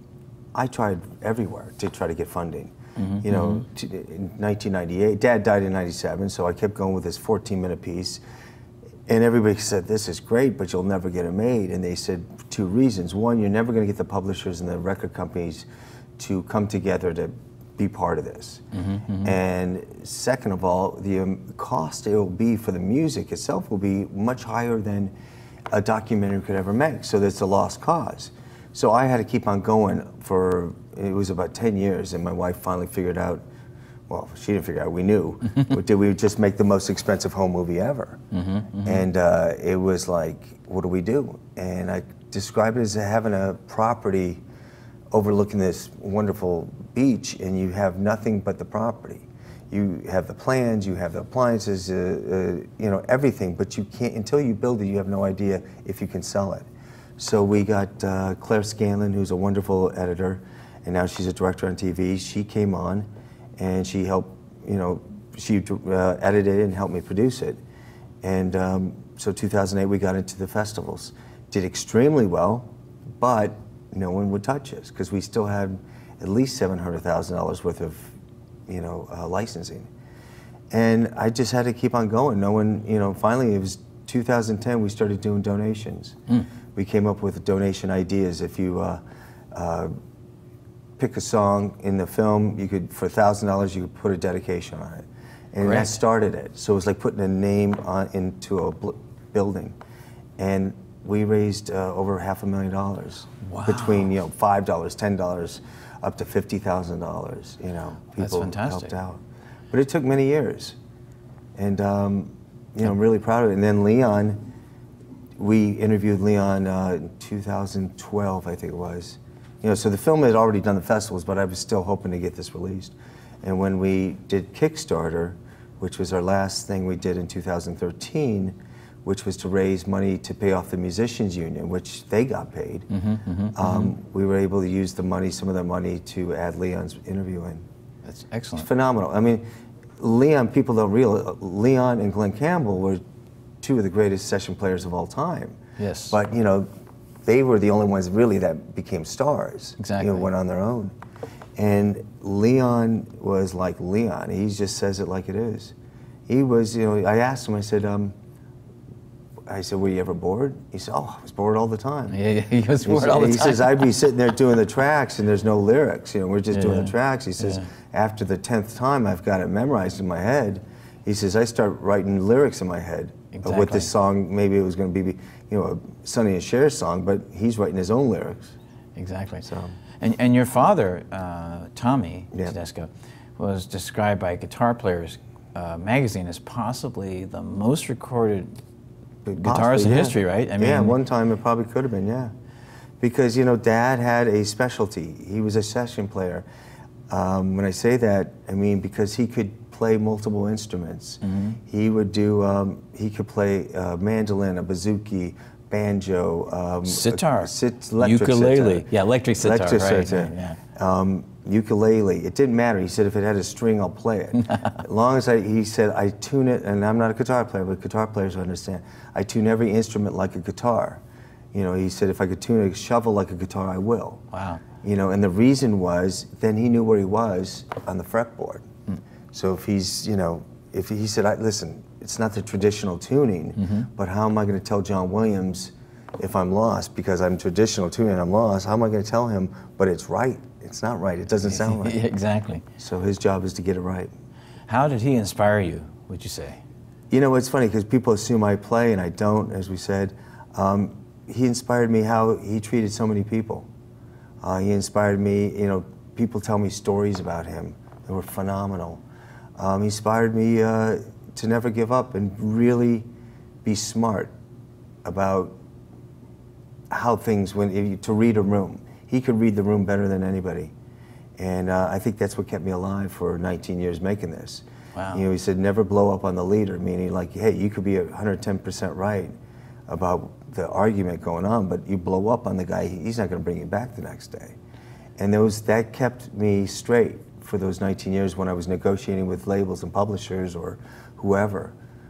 I tried everywhere to try to get funding. Mm -hmm, you know, mm -hmm. in 1998, Dad died in 97, so I kept going with this 14 minute piece. And everybody said, This is great, but you'll never get it made. And they said two reasons. One, you're never going to get the publishers and the record companies to come together to be part of this. Mm -hmm, mm -hmm. And second of all, the um, cost it will be for the music itself will be much higher than a documentary could ever make. So that's a lost cause. So I had to keep on going for, it was about 10 years, and my wife finally figured out, well, she didn't figure out, we knew, did we just make the most expensive home movie ever? Mm -hmm, and uh, it was like, what do we do? And I described it as having a property overlooking this wonderful beach and you have nothing but the property. You have the plans, you have the appliances, uh, uh, you know, everything, but you can't, until you build it, you have no idea if you can sell it. So we got uh, Claire Scanlon, who's a wonderful editor, and now she's a director on TV. She came on and she helped, you know, she uh, edited it and helped me produce it. And um, so 2008, we got into the festivals. Did extremely well, but no one would touch us because we still had at least $700,000 worth of, you know, uh, licensing. And I just had to keep on going. No one, you know, finally it was 2010, we started doing donations. Mm. We came up with donation ideas. If you uh, uh, pick a song in the film, you could, for $1,000, you could put a dedication on it. And Correct. that started it. So it was like putting a name on, into a building. And we raised uh, over half a million dollars wow. between you know five dollars, ten dollars, up to fifty thousand dollars. You know, people helped out, but it took many years, and um, you know, I'm really proud of it. And then Leon, we interviewed Leon uh, in 2012, I think it was. You know, so the film had already done the festivals, but I was still hoping to get this released. And when we did Kickstarter, which was our last thing we did in 2013 which was to raise money to pay off the musicians union, which they got paid. Mm -hmm, mm -hmm, um, mm -hmm. We were able to use the money, some of the money, to add Leon's interview in. That's excellent. It's phenomenal. I mean, Leon, people don't realize, Leon and Glen Campbell were two of the greatest session players of all time. Yes. But, you know, they were the only ones really that became stars. Exactly. You know, went on their own. And Leon was like Leon. He just says it like it is. He was, you know, I asked him, I said, um, I said, were you ever bored? He said, oh, I was bored all the time. Yeah, yeah he was bored he all the he time. He says, I'd be sitting there doing the tracks and there's no lyrics. You know, we're just yeah. doing the tracks. He says, yeah. after the 10th time I've got it memorized in my head, he says, I start writing lyrics in my head exactly. of what this song, maybe it was going to be, you know, a Sonny and Cher song, but he's writing his own lyrics. Exactly. So. And, and your father, uh, Tommy yeah. Tedesco, was described by Guitar Players uh, magazine as possibly the most recorded guitars in yeah. history, right? I mean, yeah, one time it probably could have been, yeah. Because, you know, Dad had a specialty. He was a session player. Um, when I say that, I mean because he could play multiple instruments. Mm -hmm. He would do, um, he could play uh, mandolin, a bouzouki, banjo, um, sitar, sit, ukulele. Sitar. Yeah, electric sitar. Electric right, sitar. Yeah. Um, ukulele. It didn't matter. He said if it had a string, I'll play it. as long as I, he said, I tune it, and I'm not a guitar player, but guitar players understand. I tune every instrument like a guitar. You know, he said if I could tune a shovel like a guitar, I will. Wow. You know, and the reason was then he knew where he was on the fretboard. So if he's, you know, if he said, I, listen, it's not the traditional tuning, mm -hmm. but how am I going to tell John Williams if I'm lost because I'm traditional tuning, and I'm lost? How am I going to tell him, but it's right? it's not right. It doesn't sound right. exactly. So his job is to get it right. How did he inspire you, would you say? You know, it's funny because people assume I play and I don't, as we said. Um, he inspired me how he treated so many people. Uh, he inspired me, you know, people tell me stories about him that were phenomenal. Um, he inspired me uh, to never give up and really be smart about how things went, if you- to read a room. He could read the room better than anybody. And uh, I think that's what kept me alive for 19 years making this. Wow. You know, he said, never blow up on the leader, meaning like, hey, you could be 110% right about the argument going on, but you blow up on the guy, he's not going to bring you back the next day. And those, that kept me straight for those 19 years when I was negotiating with labels and publishers or whoever.